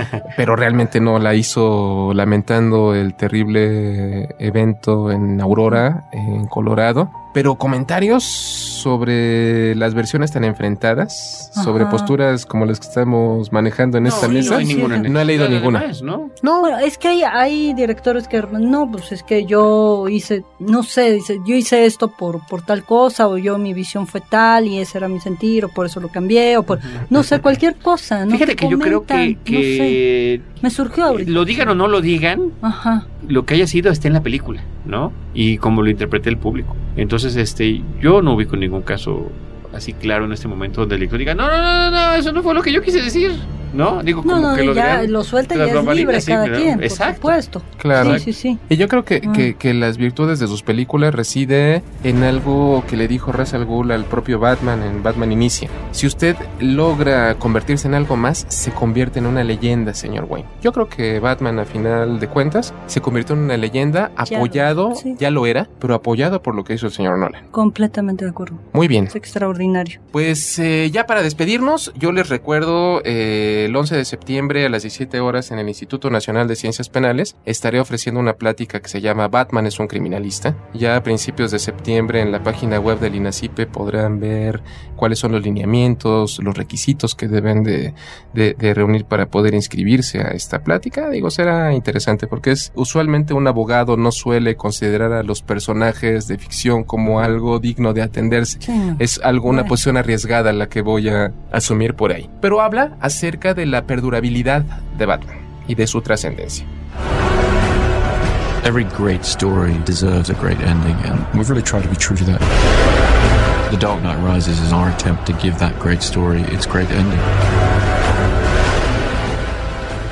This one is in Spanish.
pero realmente no la hizo lamentando el terrible evento en Aurora, en Colorado. Pero comentarios sobre las versiones tan enfrentadas, Ajá. sobre posturas como las que estamos manejando en no, esta no mesa, hay ninguna no he leído ninguna. Demás, ¿no? no. Bueno, es que hay, hay, directores que, no, pues es que yo hice, no sé, dice, yo hice esto por, por tal cosa, o yo mi visión fue tal y ese era mi sentir, o por eso lo cambié, o por, no sé, cualquier cosa. ¿no? Fíjate que comentan, yo creo que, que no sé, me surgió ahorita. Lo digan o no lo digan, Ajá. lo que haya sido está en la película, ¿no? Y como lo interprete el público. Entonces, este, yo no ubico ningún caso así claro en este momento donde el lector diga, no, no, no, no, eso no fue lo que yo quise decir. ¿No? Digo, como no, no, que lo, ya dirán, lo suelta y ya es libre sí, cada quien, exacto. por supuesto. Claro. Sí, sí, sí. Y yo creo que, ah. que, que, las virtudes de sus películas reside en algo que le dijo Ra's al Ghul al propio Batman en Batman Inicia. Si usted logra convertirse en algo más, se convierte en una leyenda, señor Wayne. Yo creo que Batman, a final de cuentas, se convirtió en una leyenda apoyado, ya, sí. ya lo era, pero apoyado por lo que hizo el señor Nolan. Completamente de acuerdo. Muy bien. Es extraordinario. Pues eh, ya para despedirnos, yo les recuerdo eh, el 11 de septiembre a las 17 horas en el Instituto Nacional de Ciencias Penales estaré ofreciendo una plática que se llama Batman es un criminalista. Ya a principios de septiembre en la página web del INACIPE podrán ver cuáles son los lineamientos, los requisitos que deben de, de, de reunir para poder inscribirse a esta plática. Digo, será interesante porque es usualmente un abogado no suele considerar a los personajes de ficción como algo digno de atenderse. Sí. Es alguna bueno. posición arriesgada la que voy a asumir por ahí. Pero habla acerca de la perdurabilidad de Batman y de su trascendencia. Every great story deserves a great ending, and we've really tried to be true to that. The Dark Knight Rises is our attempt to give that great story its great ending.